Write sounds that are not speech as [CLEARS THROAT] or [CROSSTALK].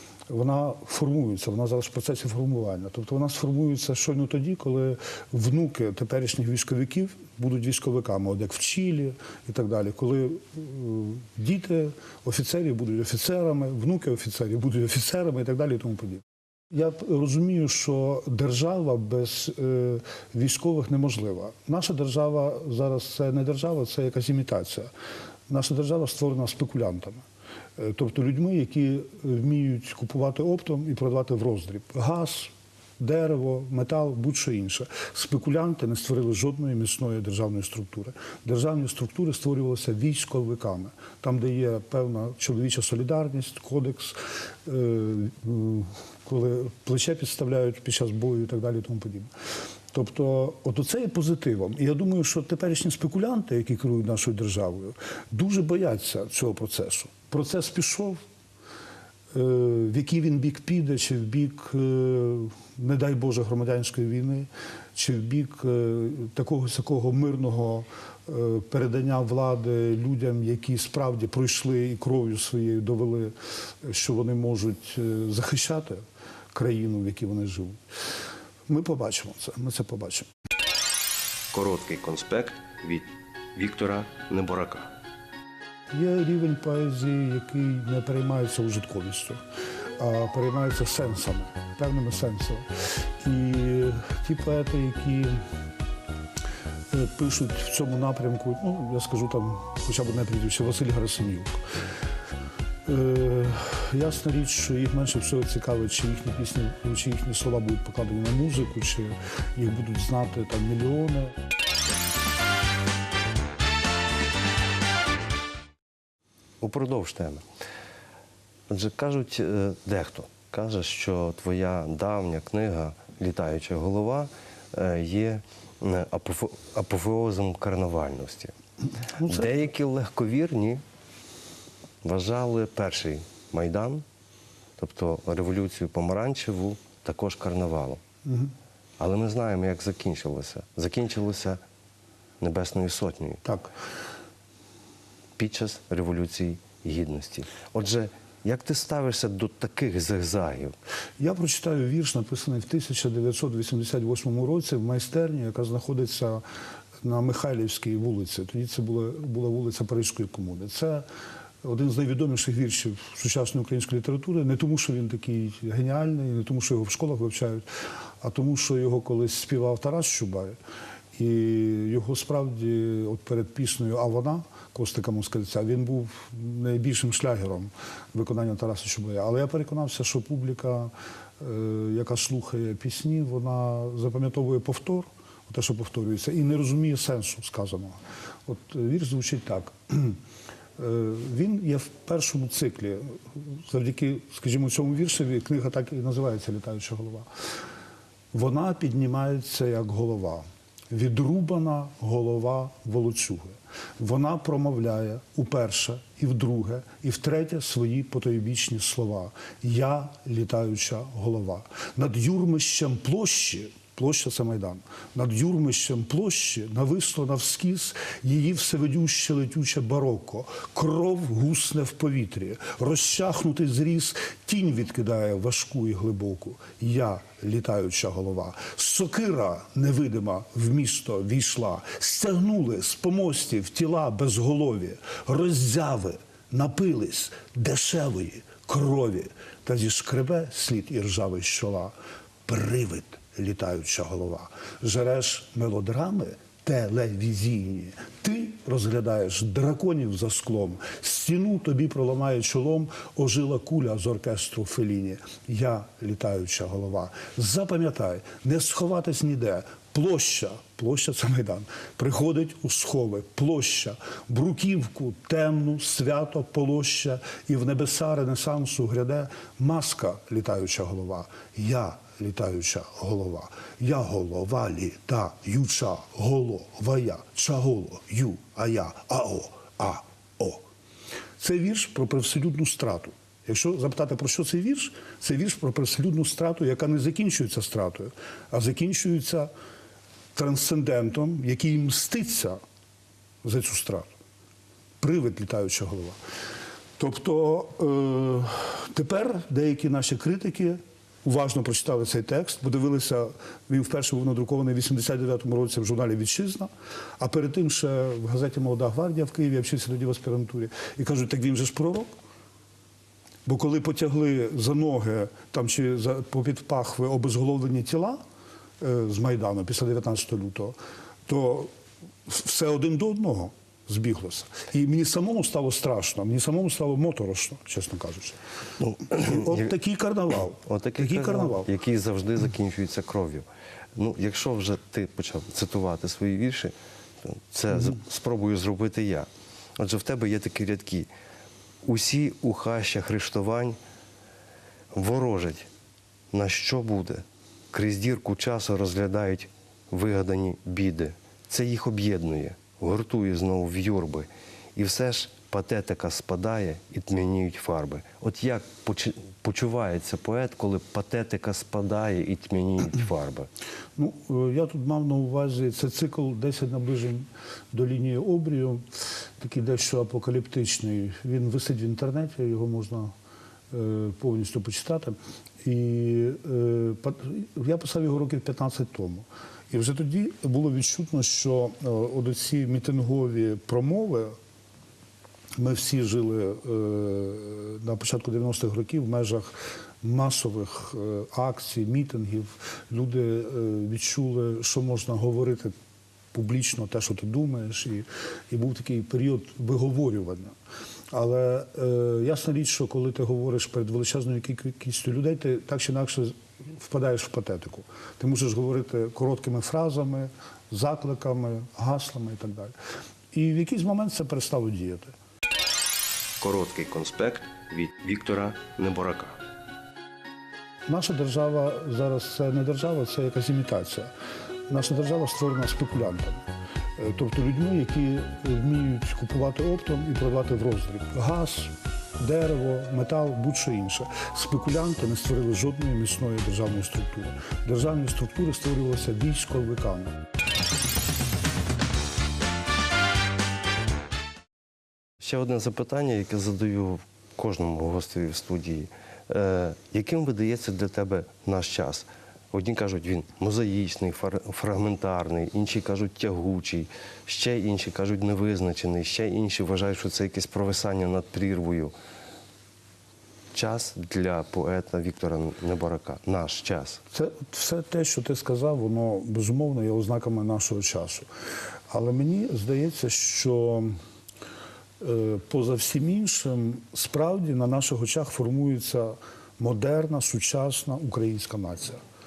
Вона формується, вона зараз в процесі формування. Тобто вона сформується щойно тоді, коли внуки теперішніх військовиків будуть військовиками, от як в Чилі і так далі. Коли діти офіцерів будуть офіцерами, внуки офіцерів будуть офіцерами і так далі, і тому подібне. Я розумію, що держава без е, військових неможлива. Наша держава зараз це не держава, це якась імітація. Наша держава створена спекулянтами. Е, Тобто людьми, які вміють купувати оптом і продавати в роздріб. Газ, дерево, метал, будь-що інше. Спекулянти не створили жодної міцної державної структури. Державні структури створювалися військовиками, там, де є певна чоловіча солідарність, кодекс, е, коли плече підставляють під час бою і так далі, і тому подібне. Тобто, от оце є позитивом. І я думаю, що теперішні спекулянти, які керують нашою державою, дуже бояться цього процесу. Процес пішов. Е, в який він бік піде, чи в бік, е, не дай Боже, громадянської війни, чи в бік е, такого такого мирного передання влади людям, які справді пройшли і кров'ю своєю довели, що вони можуть захищати країну, в якій вони живуть. Ми побачимо це. Ми це побачимо. Короткий конспект від Віктора Неборака. Є рівень поезії, який не переймається ужитковістю, а переймається сенсами, певними сенсами. І ті поети, які е, пишуть в цьому напрямку, ну я скажу там хоча б одне прізвище Василь Герасим'юк. Е, ясна річ, що їх менше всього цікавить, чи їхні пісні, чи їхні слова будуть покладені на музику, чи їх будуть знати там мільйони. Упродовж теми. Отже, кажуть, е, дехто каже, що твоя давня книга Літаюча голова е, є е, апофеозом карнавальності. Ну, Деякі легковірні вважали перший майдан, тобто революцію помаранчеву, також карнавалом. Але ми знаємо, як закінчилося. Закінчилося Небесною сотнею Так. Під час Революції Гідності. Отже, як ти ставишся до таких зигзагів? Я прочитаю вірш, написаний в 1988 році в майстерні, яка знаходиться на Михайлівській вулиці. Тоді це була, була вулиця Паризької комуни. Це один з найвідоміших віршів сучасної української літератури, не тому, що він такий геніальний, не тому, що його в школах вивчають, а тому, що його колись співав Тарас Чубай. І його справді, от перед піснею А вона Костика Москальця, він був найбільшим шлягером виконання Тараса Чубая. Але я переконався, що публіка, е, яка слухає пісні, вона запам'ятовує повтор, те, що повторюється, і не розуміє сенсу сказаного. От е, вірш звучить так. [CLEARS THROAT] Е, Він є в першому циклі. Завдяки, скажімо, цьому віршеві книга так і називається Літаюча голова. Вона піднімається як голова, відрубана голова волоцюги. Вона промовляє уперше, і вдруге, і втретє свої потойбічні слова. Я літаюча голова. Над юрмищем площі. Площа це майдан. Над юрмищем площі нависло навскіз її всевидюще летюче бароко. Кров гусне в повітрі, розчахнутий зріз, тінь відкидає важку і глибоку. Я літаюча голова. Сокира невидима в місто війшла, стягнули з помостів тіла безголові, роззяви, напились дешевої крові, та зішкребе слід і ржавий з чола. Привид літаюча голова. Жереш мелодрами телевізійні. Ти розглядаєш драконів за склом. Стіну тобі проламає чолом ожила куля з оркестру Феліні. Я літаюча голова. Запам'ятай, не сховатись ніде. Площа, площа це майдан, приходить у схови, площа, бруківку, темну, свято, полоща, і в небеса Ренесансу гряде маска літаюча голова. Я літаюча голова. Я голова літаюча голова. Я чаголо, ю, а я, ао, а, о. Це вірш про привселюдну страту. Якщо запитати, про що цей вірш, це вірш про привселюдну страту, яка не закінчується стратою, а закінчується трансцендентом, який мститься за цю страту. Привид літаюча голова. Тобто е, тепер деякі наші критики уважно прочитали цей текст, подивилися, він вперше був надрукований в 89-му році в журналі Вітчизна, а перед тим ще в газеті Молода гвардія в Києві я вчився тоді в аспірантурі. І кажуть, так він же ж пророк. Бо коли потягли за ноги там чи за попід пахви обезголовлені тіла е, з Майдану після 19 лютого, то все один до одного. Збіглося. І мені самому стало страшно, мені самому стало моторошно, чесно кажучи. Ну, От такий карнавал. Отакий такий карнавал. який завжди закінчується кров'ю. Ну, якщо вже ти почав цитувати свої вірші, то це з- спробую зробити я. Отже, в тебе є такі рядки. Усі у хащах рештувань ворожать, на що буде? Крізь дірку часу розглядають вигадані біди. Це їх об'єднує, гуртує знову в юрби. І все ж патетика спадає і тьмяніють фарби. От як почувається поет, коли патетика спадає і тьмяніють [CLEARS THROAT] фарби? Ну, е, я тут мав на увазі це цикл 10 наближень до лінії обрію, такий дещо апокаліптичний. Він висить в інтернеті, його можна е, повністю почитати. І е, я писав його років 15 тому. І вже тоді було відчутно, що е, от ці мітингові промови. Ми всі жили е, на початку 90-х років в межах масових е, акцій, мітингів. Люди відчули, що можна говорити публічно, те, що ти думаєш, і, і був такий період виговорювання. Але е, ясна річ, що коли ти говориш перед величезною кількістю людей, ти так чи інакше впадаєш в патетику. Ти мусиш говорити короткими фразами, закликами, гаслами і так далі. І в якийсь момент це перестало діяти. Короткий конспект від Віктора Неборака. Наша держава зараз це не держава, це якась імітація. Наша держава створена спекулянтами, Е, тобто людьми, які вміють купувати оптом і продавати в роздріб. Газ, дерево, метал, будь-що інше. Спекулянти не створили жодної міцної державної структури. Державні структури створювалися військовиками. Ще одне запитання, яке задаю кожному гостеві в студії. Е, яким видається для тебе наш час? Одні кажуть, він мозаїчний, фрагментарний, інші кажуть тягучий, ще інші кажуть невизначений, ще інші вважають, що це якесь провисання над прірвою. Час для поета Віктора Неборака. Наш час. Це все те, що ти сказав, воно безумовно є ознаками нашого часу. Але мені здається, що е, поза всім іншим, справді на наших очах формується модерна, сучасна українська нація.